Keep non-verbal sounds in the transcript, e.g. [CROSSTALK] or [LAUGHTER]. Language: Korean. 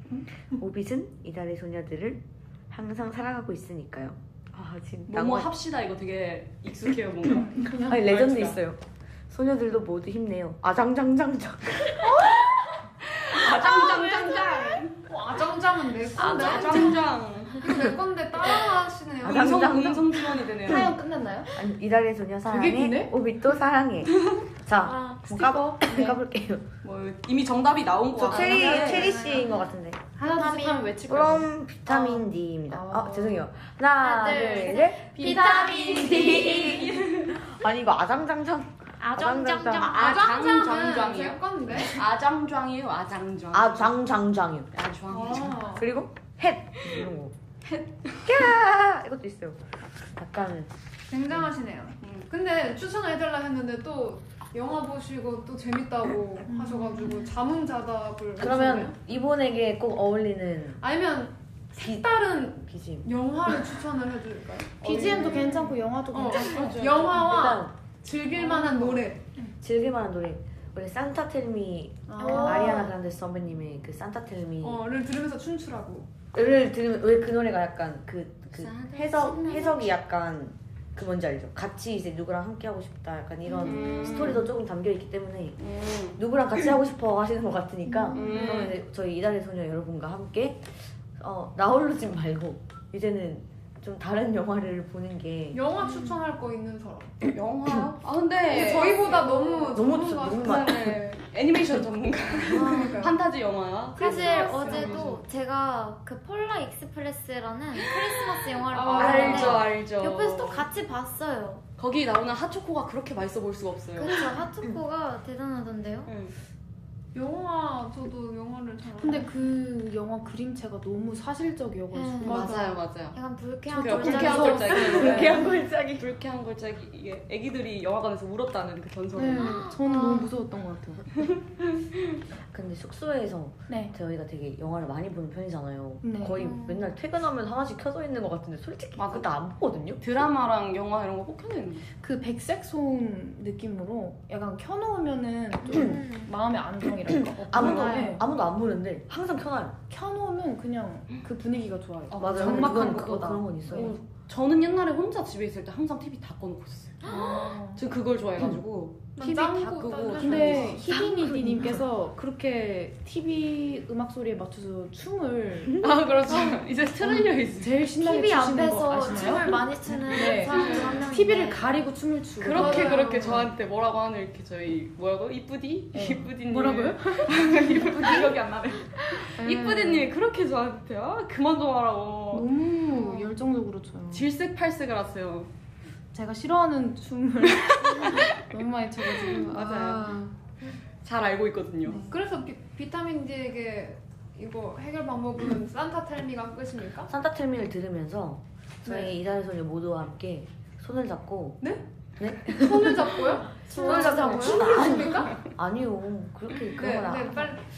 오빛은 이달의 소녀들을 항상 사랑하고 있으니까요. 아 진짜 뭐뭐 합시다 이거 되게 익숙해요 뭔가. 아니 레전드 말투가. 있어요. 소녀들도 모두 힘내요. 아장장장장. 아장장장장. 아, 네. 와, 아, 짱짱은 내 건데. 아장장장. 이거 내 건데 따라하시네요. 아, 음성 장장장. 음성 지원이 되네요. 사연 끝났나요? 아니, 이달의 소녀 사랑해. 기네? 오빛도 사랑해. 자, 아, 뭐 [LAUGHS] 까보, 네. 까볼게요. 뭐 이미 정답이 나온 거 저 체리 같아요. 네. 체리 씨인 것 같은데. 하나 둘셋 하면 외칠까요? 그럼 비타민 D입니다. 아 어. 죄송해요. 하나, 하나, 둘, 둘, 셋. 셋. 비타민 D. 아니 이거 아장장장. 아정정정. 아, 짱짱은 장장장이요? 네. 제 건데. 아장장이에요. 아장장. 어. 아장장장이요. 아장. 아, 그리고 햇 이런 거. 햇. 야 이것도 있어요. 약간 굉장하시네요. 음. 근데 추천을 해달라 했는데 또 영화 보시고 또 재밌다고 하셔가지고 자문자답을 그러면 하시네요. 이분에게 꼭 어울리는 아니면 비, 다른 BGM. 영화를 추천을 해드릴까요? BGM도 괜찮고 영화도 어, 괜찮고. 영화와 일단 어. 즐길 만한 노래 즐길 만한 노래. 원래 산타 텔미 아. 마리아나 그란데 선배님의 그 산타 텔미를 어를 들으면서 춤추라고. 들으면 왜 그 노래가 약간 그, 그 해석 해석이 약간 그 뭔지 알죠? 같이 이제 누구랑 함께 하고 싶다 약간 이런 스토리도 조금 담겨 있기 때문에 음. 누구랑 같이 하고 싶어 하시는 것 같으니까 음. 그러면 이제 저희 이달의 소녀 여러분과 함께 어, 나홀로 집 말고 이제는 좀 다른 영화를 보는 게 영화 추천할 거 있는 사람. 영화요? 아 근데 저희보다 너무 네. 너무 추- 전문가 너무 같아요. 네. 애니메이션 전문가 판타지 영화 사실 크리스마스 어제도 제가 그 폴라 익스프레스라는 크리스마스 영화를 아, 봤는데 알죠 알죠 옆에서 또 같이 봤어요. 거기 나오는 핫초코가 그렇게 맛있어 보일 수가 없어요 그쵸 하투코가 대단하던데요. 음. 영화 저도 영화를 잘. 안 근데 그 영화 그림체가 너무 사실적이어가지고 네. 맞아요 맞아요 약간 불쾌한 그 불쾌한 돌장에서 골짜기 불쾌한 골짜기 불쾌한 골짜기 이게 애기들이 영화관에서 울었다는 그 전설 네, 저는 너무 무서웠던 것 같아요. 근데 숙소에서 네. 저희가 되게 영화를 많이 보는 편이잖아요. 네. 거의 음. 맨날 퇴근하면 하나씩 켜져 있는 것 같은데 솔직히 맞아. 그때 안 보거든요. 드라마랑 영화 이런 거 꼭 켜내는 거예요 그 백색소음 느낌으로 약간 켜놓으면은 좀 음. 마음의 안정이랄까. 아무도 네. 아무도 안 보는데 항상 켜놔요. 켜놓으면 그냥 그 분위기가 좋아요. 아, 맞아요. 정막한 그건 그거 것보다. 그런 건 있어요. 어, 저는 옛날에 혼자 집에 있을 때 항상 TV 다 꺼놓고 있어요 아. 저 그걸 좋아해가지고 난 음. TV 짱구 다 끄고 딴 근데 히비니디님께서 아. 그렇게 TV 음악 소리에 맞춰서 춤을 아 그렇죠 [LAUGHS] 이제 틀려 있어요 제일 신나게 TV 추시는 거 앞에서 아시나요? [LAUGHS] 춤을 많이 추는 네. 사람 중한 명인데 TV를 가리고 춤을 추고 그렇게 맞아요. 그렇게 저한테 뭐라고 하는 이렇게 저희 뭐라고 이쁘디 네. [LAUGHS] 이쁘디님 뭐라고요? 음. 이쁘디 기억이 안 나네 이쁘디님이 그렇게 저한테 아 그만 좀 하라고 너무 열정적으로 춰요. 질색팔색을 하세요 제가 싫어하는 춤을 [LAUGHS] 너무 많이 춰가지고 맞아요. 잘 알고 있거든요 그래서 비, 비타민 D에게 이거 해결 방법은 산타 텔미가 끝입니까? 산타 텔미를 들으면서 저희 네. 이달의 소녀 모두와 함께 손을 잡고 손을 잡고요? 춤을 잡고 추고요? 춥니까? 아니요 그렇게 네, 그거나 네, 빨리.